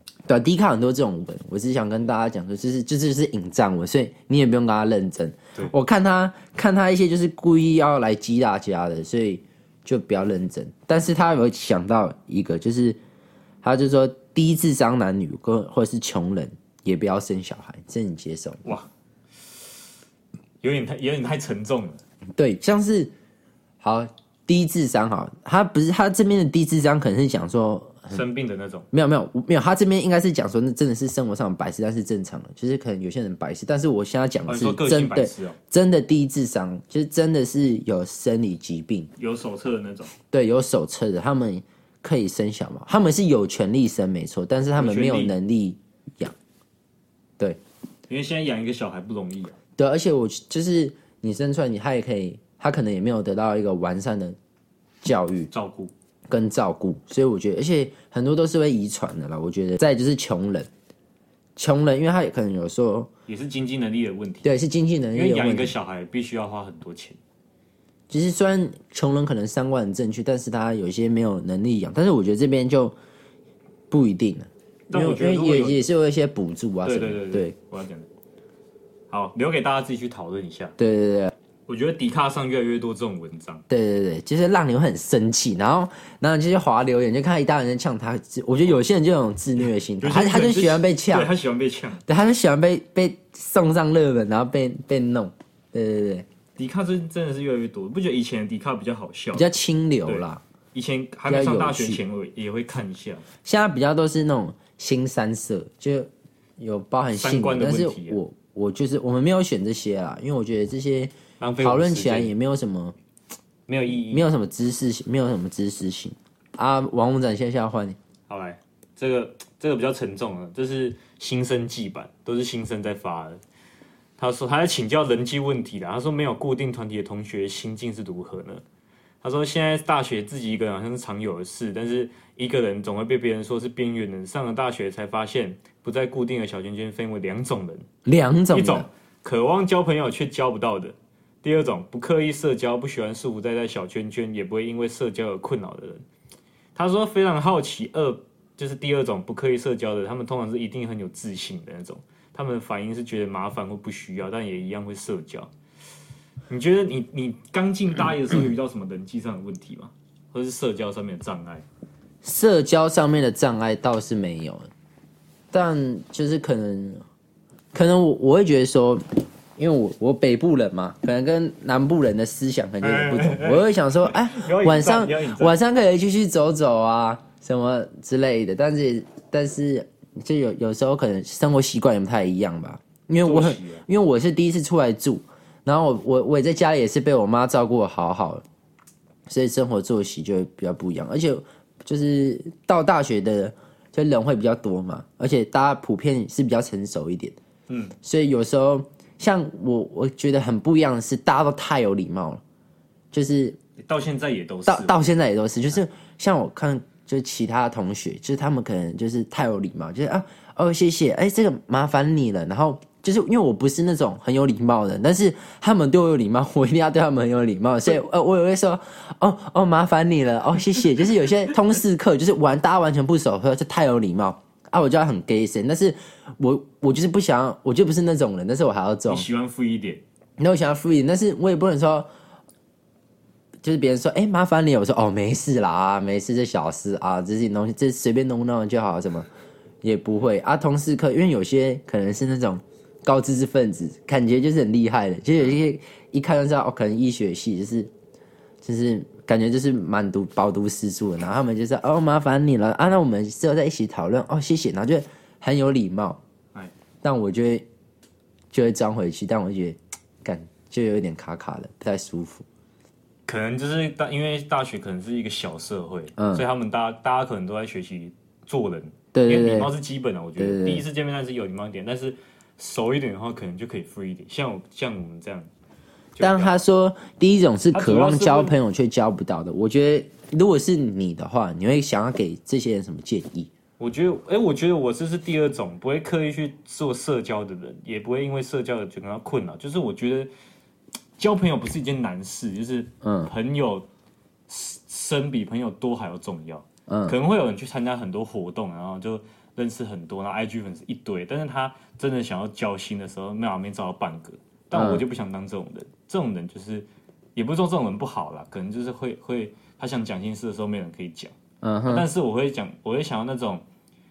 对、啊，迪卡很多这种文，我只是想跟大家讲说，就是这就是引战文，所以你也不用跟他认真对。我看他看他一些就是故意要来激大家的，所以就不要认真。但是他有想到一个，就是他就说低智商男女或或者是穷人也不要生小孩，这你接受吗？哇，有点太有点太沉重了。对，像是好低智商好，他不是他这边的低智商可能是讲说生病的那种，没有没有没有，他这边应该是讲说，那真的是生活上的白痴，但是正常的，就是可能有些人白痴，但是我现在讲哦，的你是说个性真白的痴哦，真的低智商，就是真的是有生理疾病，有手册的那种，对，有手册的，他们可以生小嘛，他们是有权利生没错，但是他们没有有权利能力养，对因为现在养一个小孩不容易啊。对，而且我就是你生出来，你他也可以，他可能也没有得到一个完善的教育，照顾跟照顾，所以我觉得，而且很多都是会遗传的啦。我觉得，再来就是穷人，穷人，因为他也可能有时候也是经济能力的问题，对是经济能因力为有养一问个题，小孩必须要花很多钱，其实虽然穷人可能三观很正确，但是他有些没有能力养，但是我觉得这边就不一定了，因但我觉得为因如为果有也也是有一些补助啊什对么的，对对对，我要讲的。好，留给大家自己去讨论一下。对对对我觉得迪卡上越来越多这种文章，对对对，就是让你会很生气，然后然后你就去划留言，就看到一大堆人呛他。我觉得有些人就有自虐心态，他他就喜欢被呛对，他喜欢被呛。对，他就喜欢被被送上热门，然后被被弄。对对对，迪卡真真的是越来越多，不觉得以前的迪卡比较好笑？比较清流啦。以前还没上大学比较前，我也会看一下。现在比较都是那种新三色，就有包含三性观的，的但问题是啊我我就是我们没有选这些啦，因为我觉得这些浪费我讨们论时起来间也没有什么没有意义。没有什么知识性，没有什么知识性啊。王文展现在要换你，好来，这个这个比较沉重啊了，这是新生季版，都是新生在发的。他说他在请教人际问题啦，他说没有固定团体的同学心境是如何呢？他说现在大学自己一个人好像是常有的事，但是一个人总会被别人说是边缘人。上了大学才发现，不在固定的小圈圈分为两种人，两种一的种渴望交朋友却交不到的，第二种不刻意社交、不喜欢束缚待在小圈圈，也不会因为社交而困扰的人。他说非常好奇二，就是第二种不刻意社交的，他们通常是一定很有自信的那种，他们的反应是觉得麻烦或不需要，但也一样会社交。你觉得你你刚进大一的时候有遇到什么人际上的问题吗？或是社交上面的障碍？社交上面的障碍倒是没有，但就是可能，可能我我会觉得说，因为我我北部人嘛，可能跟南部人的思想可能有点不同，我会想说，哎不要，引战晚上不要引战晚上可以出去走走啊，什么之类的，但是但是就有有时候可能生活习惯也不太一样吧，因为我很作息啊因为我是第一次出来住，然后我我我也在家里也是被我妈照顾的好好的，所以生活作息就会比较不一样，而且就是到大学的就人会比较多嘛，而且大家普遍是比较成熟一点，嗯，所以有时候像我我觉得很不一样的是，大家都太有礼貌了，就是到现在也都是嗯到到现在也都是，就是像我看，就是其他的同学，就是他们可能就是太有礼貌，就是啊哦谢谢，哎这个麻烦你了，然后就是因为我不是那种很有礼貌的人，但是他们对我有礼貌，我一定要对他们很有礼 貌，所以呃我也会说哦哦麻烦你了，哦谢谢，就是有些通识课就是完大家完全不熟，或者就太有礼貌。啊，我就要很 gay 神，但是我我就是不想要，我就不是那种人，但是我还要装你。喜欢富一点，那我想要 free，但是我也不能说，就是别人说，哎、麻烦你，我说哦，没事啦，没事，这小事啊，这些东西，这随便弄弄就好，什么也不会啊。同事课，因为有些可能是那种高知识分子，感觉就是很厉害的，就有一些一看就知道，哦，可能医学系就是就是感觉就是满读饱读诗书的，然后他们就说，哦，麻烦你了啊，那我们之后再一起讨论，哦，谢谢，然后就很有礼貌，哎，但我就会就会装回去，但我就觉得感就有一点卡卡的，不太舒服。可能就是大，因为大学可能是一个小社会，嗯所以他们大大家可能都在学习做人，对对因为对礼貌是基本的。我觉得对对对第一次见面还是有礼貌一点，但是熟一点的话，可能就可以 free 一点。像我像我们这样，就但比较他说第一种是渴望他主要交是问朋友却交不到的，我觉得如果是你的话，你会想要给这些人什么建议？我觉得，哎、我觉得我这是第二种，不会刻意去做社交的人，也不会因为社交的觉得他困扰。就是我觉得交朋友不是一件难事，就是嗯朋友生比朋友多还要重要。嗯可能会有人去参加很多活动，然后就认识很多，然后 IG 粉丝一堆，但是他真的想要交心的时候，没有没找到半个。但我嗯就不想当这种人，这种人就是也不是说这种人不好啦，可能就是会会他想讲心事的时候，没有人可以讲。嗯哼，但是我会讲，我会想要那种，